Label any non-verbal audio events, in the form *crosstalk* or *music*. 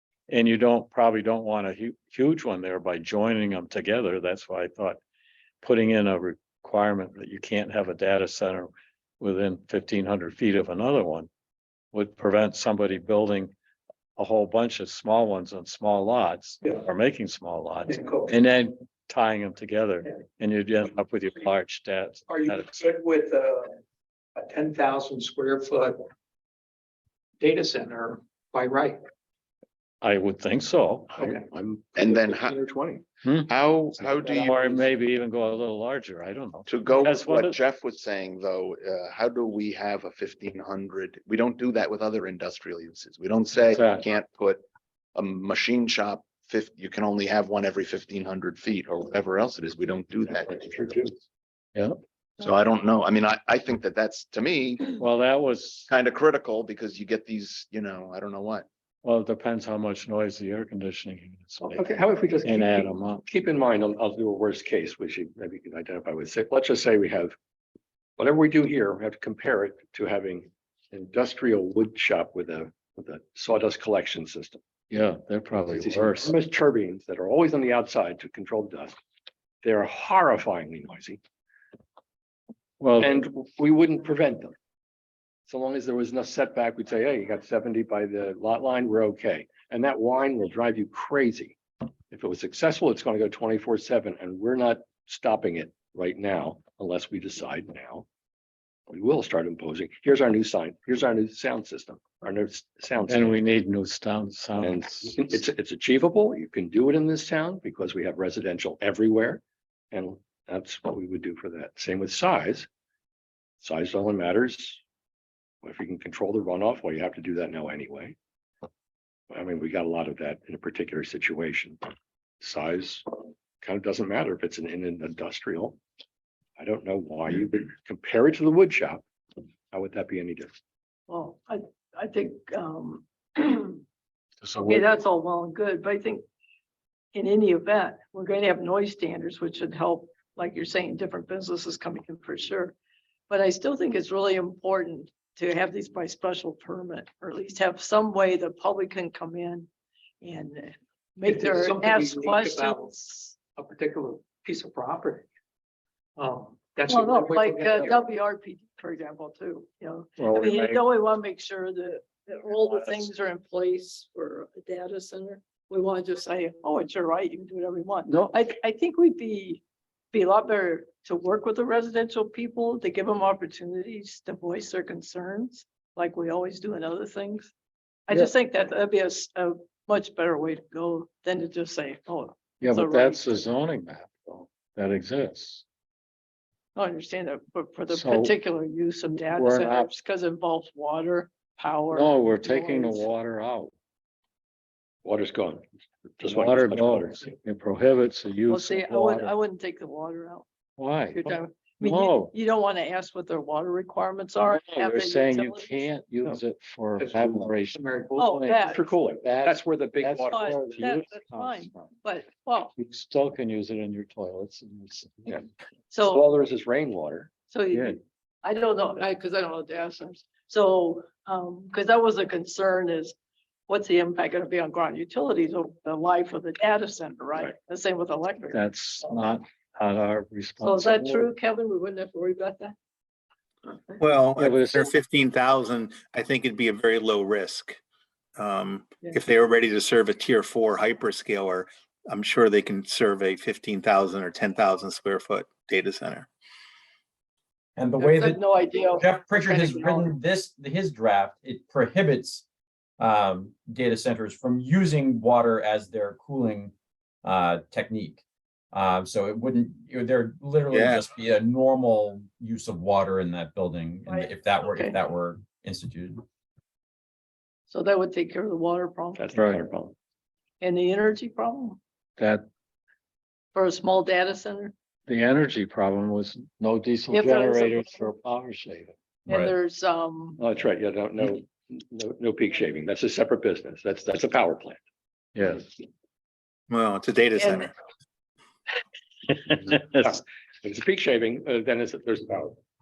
And you don't, probably don't want a hu- huge one there by joining them together. That's why I thought putting in a requirement that you can't have a data center within fifteen hundred feet of another one would prevent somebody building a whole bunch of small ones on small lots Yeah. or making small lots And co- and then tying them Yeah. together and you'd end up with your large stats. Are you good with uh, a, a ten thousand square foot data center by right? I would think so. Okay. I'm, and then how, 15 Or twenty. how, how do Or you, maybe even go a little larger. I don't know. to go That's with one what of- Jeff was saying, though, uh, how do we have a fifteen hundred? We don't do that with other industrial uses. We don't say you Exactly. can't put a machine shop fif, you can only have one every fifteen hundred feet or whatever else it is. We don't do that. Yeah. So I don't know. I mean, I, I think that that's, to me, Well, that was, kind of critical because you get these, you know, I don't know what. well, it depends how much noise the air conditioning units make Okay, how if we just keep, and add keep- them up. keep in mind, I'll, I'll do a worst case, which you maybe can identify with six. Let's just say we have. Whatever we do here, we have to compare it to having industrial wood shop with a, with a sawdust collection system. Yeah, they're probably These worse. enormous turbines that are always on the outside to control dust. They're horrifyingly noisy Well, and we wouldn't prevent them. So long as there was no setback, we'd say, hey, you got seventy by the lot line, we're okay. And that wine will drive you crazy. If it was successful, it's gonna go twenty-four seven and we're not stopping it right now unless we decide now. We will start imposing. Here's our new sign. Here's our new sound system, our new s- sound. and system. we need new sound, sound. And it's, it's achievable. You can do it in this town because we have residential everywhere. And that's what we would do for that. Same with size. Size only matters. If you can control the runoff, well, you have to do that now anyway. I mean, we got a lot of that in a particular situation. Size kind of doesn't matter if it's in, in an industrial. I don't know why you would compare it to the wood shop. How would that be any different? Well, I, I think, um, *clears throat* okay, So we- that's all well and good, but I think in any event, we're going to have noise standards, which should help, like you're saying, different businesses coming in for sure. But I still think it's really important to have these by special permit, or at least have some way the public can come in and make If there's their, something ask unique about- questions. A particular piece of property. Um, that's. the Well, no, only way like we're gonna uh, get there. WRP, for example, too, you know, well, I we mean, may- you know, we want to make sure that, that all the Yes. things are in place for a data center. We want to just say, oh, it's your right, you can do whatever you want. No, I, I think we'd be, be a lot better to work with the residential people, to give them opportunities to voice their concerns, like we always do in other things. I Yeah. just think that that'd be a, s- a much better way to go than to just say, oh, yeah, so but right. that's the zoning map though, that exists. I understand that, but for the So, particular use of data we're not- centers, because it involves water, power. No, we're taking the noise. water out. Water's gone. Just want- Water just water. goes. It prohibits the Well, use see, of I wouldn't, I water. wouldn't take the water out. Why? You're talking- I mean, you, No. you don't want to ask what their water requirements are. No, and have You're the saying you utilities. can't use it for That's cool. aberration. Mary Bull- Oh, that, For cooling. That's That's where the big That's water. fine. where the That- use that's comes fine. from. but, well, You still can use it in your toilets. and it's- Yeah. So so, all there is is rainwater. so Yeah. you- I don't know, I, because I don't know the answers. So, um, because that was a concern is what's the impact going to be on ground utilities over the life of the data center, right? Right. The same with electric. That's not on our So is that responsibility. true, Kevin? We wouldn't have to worry about that? Well, Yeah, but if it's they're still- fifteen thousand, I think it'd be a very low risk. Um, Yeah. if they were ready to serve a tier four hyperscaler, I'm sure they can serve a fifteen thousand or ten thousand square foot data center. And the I way have that No idea. Jeff Pritchard has Kind of- written this, his draft, it prohibits um, data centers from using water as their cooling uh, technique. Um, so it wouldn't, you know, there'd literally Yeah. just be a normal use of water in that building and Right, if that were, okay. if that were instituted. So that would take care of the water problem That's the water problem. and the energy problem That for a small data center. the energy problem was no diesel If there is a generators for power shaving. And Right. there's, um, Oh, That's right. Yeah, no, no, no, no peak shaving. That's a separate business. That's, that's a power plant. Yes. Well, it's a data And- center. If it's a peak shaving, uh, then it's, there's a power.